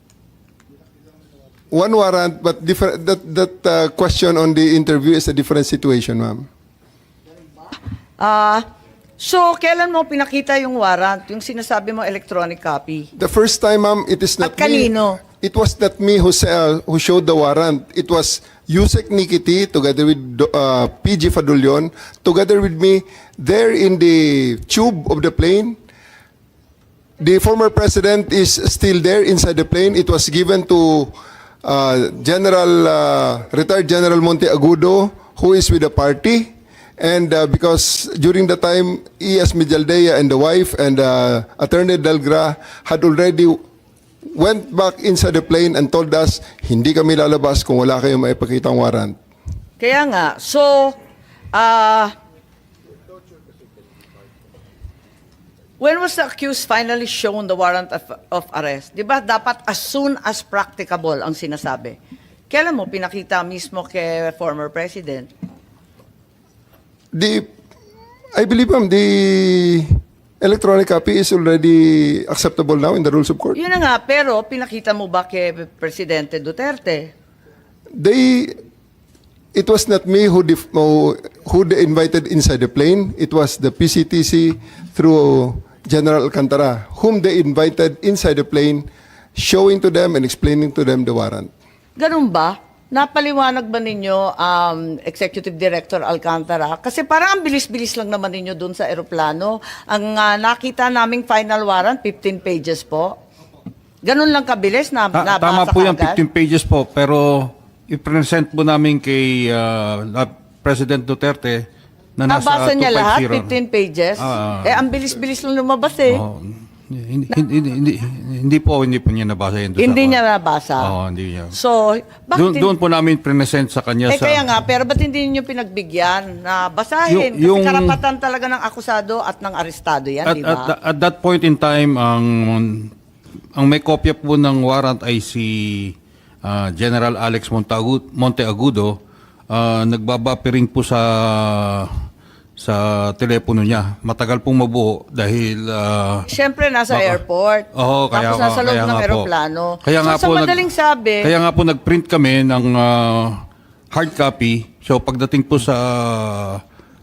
One warrant, but different. That that uh, question on the interview is a different situation, ma'am. Ah, so, kailan mo pinakita yung warrant? Yung sinasabi mo electronic copy? The first time, ma'am, it is not At kanino? me. It was not me who sa- who showed the warrant. It was Yusek Nikiti together with uh, PG Fadulyon, together with me there in the tube of the plane. The former president is still there inside the plane. It was given to uh, General uh, retired General Monte Agudo, who is with the party. And uh, because during the time, E.S. Mijaldea and the wife and uh, Attorney Delgra had already went back inside the plane and told us, hindi kami lalabas kung wala kayong maipakitang warrant. Kaya nga, so, ah, when was the accused finally shown the warrant of, of arrest? Di ba dapat as soon as practicable ang sinasabi? Kailan mo pinakita mismo kay former president? The, I believe, ma'am, the electronic copy is already acceptable now in the rules of court. Yun na nga, pero pinakita mo ba kay Presidente Duterte? They, it was not me who, def, who, who they invited inside the plane. It was the PCTC through General Alcantara, whom they invited inside the plane, showing to them and explaining to them the warrant. Ganun ba? Napaliwanag ba ninyo, um, Executive Director Alcantara? Kasi parang ang bilis-bilis lang naman ninyo dun sa eroplano. Ang ah, nakita naming final warrant, 15 pages po. Ganun lang kabilis na Ta- nabasa tama po yung agad? 15 pages po, pero i-present po namin kay uh, President Duterte na nasa Nabasa niya lahat, 15 250. pages? Ah. eh, ang bilis-bilis lang lumabas eh. Oo. hindi, hindi, hindi, hindi po, hindi po niya nabasa yun. doon sa Hindi kwan. niya nabasa. Oo, hindi niya. So, bakit Doon, doon po namin present sa kanya Eh sa... kaya nga, pero ba't hindi niyo pinagbigyan na basahin? Yung- Kasi yung- karapatan talaga ng akusado at ng arestado yan, at, di at, ba? at that point in time, ang ang may kopya po ng warrant ay si ah, General Alex Montagu- Monteagudo. Ah, nagbabapiring po sa sa telepono niya. Matagal pong mabuo dahil ah, Siyempre, nasa Baka- airport. Oo, kaya Tapos nasa loob kaya ng aeroplano. Kaya so, nga sa po nag- madaling sabi, Kaya nga po nag-print kami ng ah, hard copy. So pagdating po sa